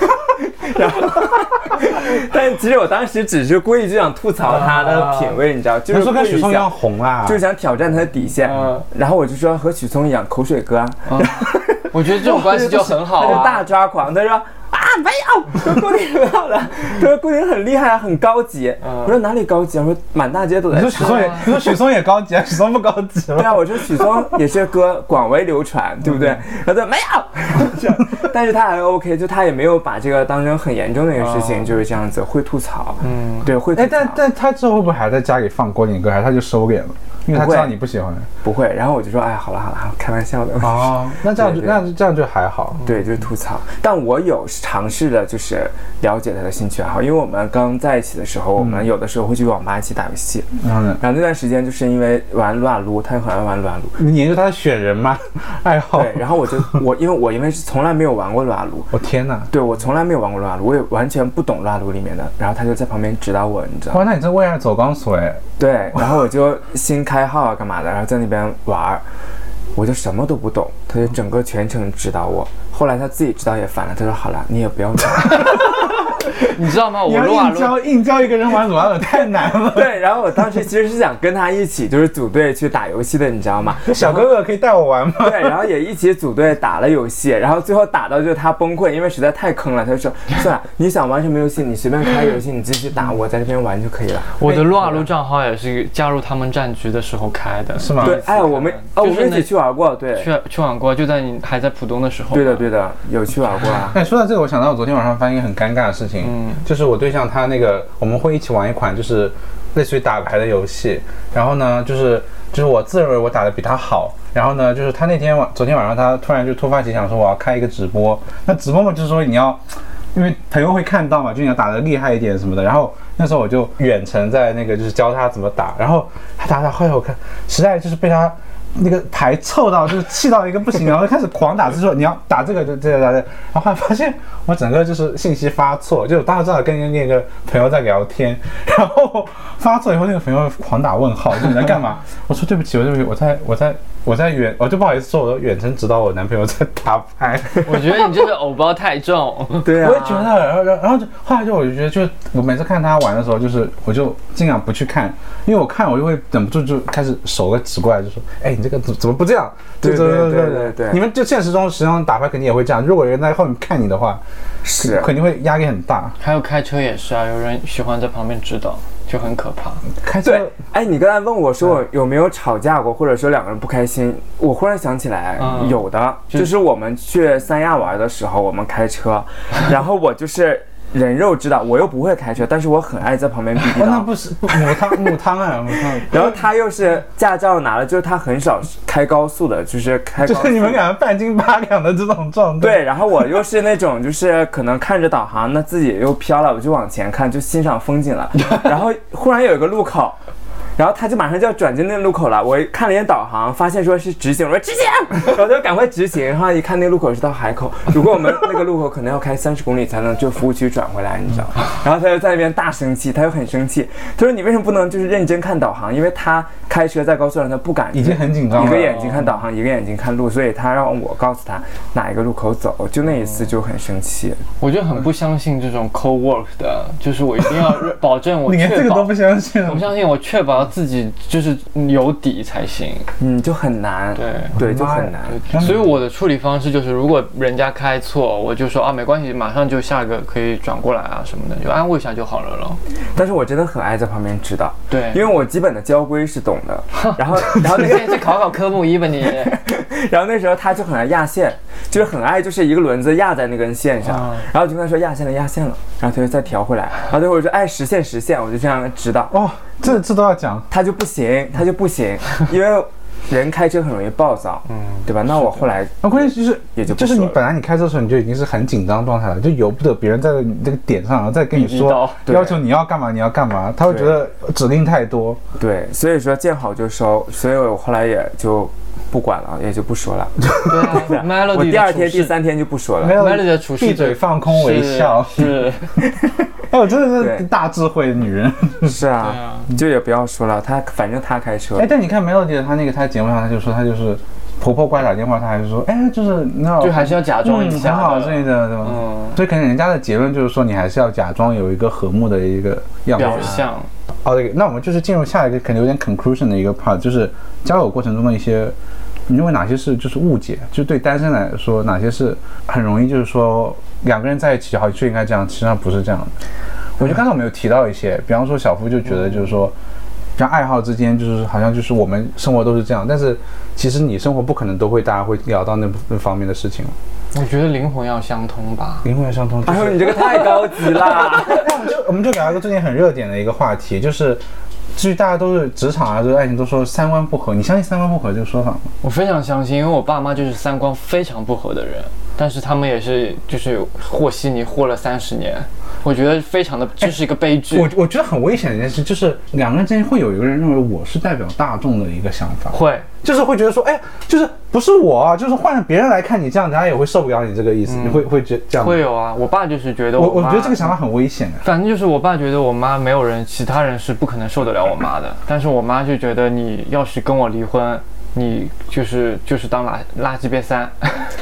然后，但其实我当时只是故意就想吐槽他的品味，你知道，就他是说跟故意许嵩一样想红啊啦，就是想挑战他的底线嗯。然后我就说和许嵩一样口水歌啊，我觉得这种关系就很好 他就大啊。抓狂，他说啊没有， 说固定不要了，他说固定啊很厉害啊，很高级。嗯我说哪里高级啊？我说满大街都你在说许唱。啊 嵩也，你说许嵩也高级啊，许嵩不高级对 吗？啊，我说许嵩也是歌广为流传，对不对？然后他没有， 这样但是他还 OK，就他也没有把这个当成很严重的一个事情，就是这样子，会吐槽，嗯，对，会吐哎，槽但但他之后会不会还在家里放郭顶歌，还是他就收敛了？因为他不会知道你不喜欢。不会。然后我就说，哎，好了好了，好了开玩笑的。哦，那这样就对对那这样就还好。对，就是吐槽。但我有尝试着就是了解他的兴趣爱好，因为我们刚在一起的时候，我们有的时候会去网吧一起打游戏。然后呢，然后那段时间就是因为玩撸啊撸，他也很爱玩撸啊撸。你研究他的选人吗？ 爱好？对，然后我就我因为我因为是从来没有玩过撸啊撸，我天哪！对我从来没有玩过撸啊撸，我也完全不懂撸啊撸里面的。然后他就在旁边指导我，你知道吗？哇，那你这为爱走钢索哎！对，然后我就新开号啊干嘛的，然后在那边玩儿，我就什么都不懂，他就整个全程指导我。后来他自己指导也烦了，他说好了，你也不要玩。你知道吗？你我要撸啊硬撸，教硬教一个人玩撸啊撸太难了。 对，然后我当时其实是想跟他一起就是组队去打游戏的，你知道吗？ 小哥哥可以带我玩吗？对，然后也一起组队打了游戏，然后最后打到就是他崩溃，因为实在太坑了，他就说算了，你想玩什么游戏，你随便开个游戏，你继续打，我在这边玩就可以了。我的撸啊撸账号也是加入他们战局的时候开的，是吗？对，哎，我们哦，我就是们一那起去玩过，对，去去玩过，就在你还在浦东的时候。对的，对的，有去玩过啊。哎，说到这个，我想到我昨天晚上发生一个很尴尬的事情，嗯就是我对象他那个我们会一起玩一款就是类似于打牌的游戏，然后呢，就是就是我自认为我打的比他好，然后呢，就是他那天晚昨天晚上他突然就突发奇想说我要开一个直播，那直播嘛就是说你要。因为朋友会看到嘛，就你要打得厉害一点什么的。然后那时候我就远程在那个就是教他怎么打，然后他打打，后来我看实在就是被他那个牌凑到，就是气到一个不行，然后就开始狂打字说你要打这个就这个打这个，然后后来发现我整个就是信息发错，就我当时正好跟那个朋友在聊天，然后发错以后那个朋友狂打问号，就你在干嘛？我说对不起，我对不起，我在我在我在远，我就不好意思说我远程指导我男朋友在打牌。我觉得你这个偶包太重。 对啊，我也觉得，然后然后然后就后来就我就觉得，就我每次看他玩的时候，就是我就尽量不去看，因为我看我就会忍不住就开始手个指过来，就说，哎，你这个怎怎么不这样？对就对就就对对对你们就现实中实际上打牌肯定也会这样，如果有人在后面看你的话，是肯定会压力很大。还有开车也是啊，有人喜欢在旁边指导，就很可怕。开车对，哎，你刚才问我说我嗯有没有吵架过，或者说两个人不开心，我忽然想起来，嗯有的，就就是我们去三亚玩的时候，我们开 车，然后我就是人肉知道，我又不会开车，但是我很爱在旁边逼 逼哦，那叨。不是不 母汤母汤啊，母汤。然后他又是驾照拿了，就是他很少开高速的，就是开 就高速。是你们俩半斤八两的这种状态，对，然后我又是那种，就是可能看着导航，那自己又飘了，我就往前看，就欣赏风 景了。然后忽然有一个路口，然后他就马上就要转进那路口了。我一看了一眼导航，发现说是直行，我说直行，然后就赶快直行。然后一看那路口是到海口，如果我们那个路口可能要开三十公里才能就服务区转回来，你知道吗？然后他就在那边大生气，他又很生气，他说你为什么不能就是认真看导航？因为他开车在高速上他不敢已经很紧张一个了。眼睛看导航，一个眼睛看路，所以他让我告诉他哪一个路口走，就那一次就很生气。我就很不相信这种 co work 的，就是我一定要保证我 你连这确个都保不，相信我不相信我确保自己就是有底才行。嗯，就很难，对，对，就妈呀很难。所以我的处理方式就是，如果人家开错，我就说啊没关系，马上就下一个可以转过来啊什么的，就安慰一下就好了咯。但是我真的很爱在旁边指导，对，因为我基本的交规是懂 的。然后，然后那你个现在去考考科目一吧你。然后那时候他就很爱压线，就是很爱就是一个轮子压在那根线上，啊然后我就跟他说压线了压线了，然后他就再调回来，然后最后我说哎实线实线，我就这样指导，哦，这这都要讲。他就不行，他就不行，因为人开车很容易暴躁，嗯，对吧？那我后来那啊关键就是，也就不就是说你了本来你开车的时候你就已经是很紧张状态了，就由不得别人在你这个点上，然后再跟你你知道说对要求你要干嘛你要干嘛，他会觉对得指令太多。对，所以说见好就收，所以我后来也就不不管了，也就不说了。对啊，Melody 我第二天、的处第事三天就不说没了。有 Melody 的处事闭嘴放空微笑是，是哎，我真的是对大智慧的女人。是对啊，啊，就也不要说了。他反正他开车哎，，但你看 Melody 她那个她节目上，她就说她就是婆婆挂打电话，她还是说，哎，就是那就还是要假装一下嗯、很好的之类的，对吧？嗯所以可能人家的结论就是说，你还是要假装有一个和睦的一个样表子。象。哦，对，那我们就是进入下一个可能有点 conclusion 的一个 part，就是交友过程中的一些，你认为哪些是就是误解？就对单身来说，哪些是很容易就是说两个人在一起好像就应该这样，实际上不是这样的。我觉得刚才我们有提到一些，比方说小夫就觉得就是说，像爱好之间就是好像就是我们生活都是这样，但是其实你生活不可能都会大家会聊到那部分方面的事情，我觉得灵魂要相通吧。灵魂相通。就是哎呦，你这个太高级 啦！那我们就我们就聊一个最近很热点的一个话题，就是。至于大家都是职场啊，就是爱情，都说三观不合。你相信三观不合这个说法吗？我非常相信，因为我爸妈就是三观非常不合的人，但是他们也是就是和稀泥和了三十年，我觉得非常的这是一个悲剧。我我觉得很危险的一件事，就是两个人之间会有一个人认为我是代表大众的一个想法，会，就是会觉得说，哎，就是不是我啊，就是换别人来看你这样，大家也会受不了你这个意思，你会会觉这样吗。会有嗯啊。我爸就是觉得我我我妈觉得这个想法很危险啊。反正就是我爸觉得我妈没有人，其他人是不可能受得了我妈的。但是我妈就觉得你要是跟我离婚，你就是就是当垃垃圾瘪三。嗯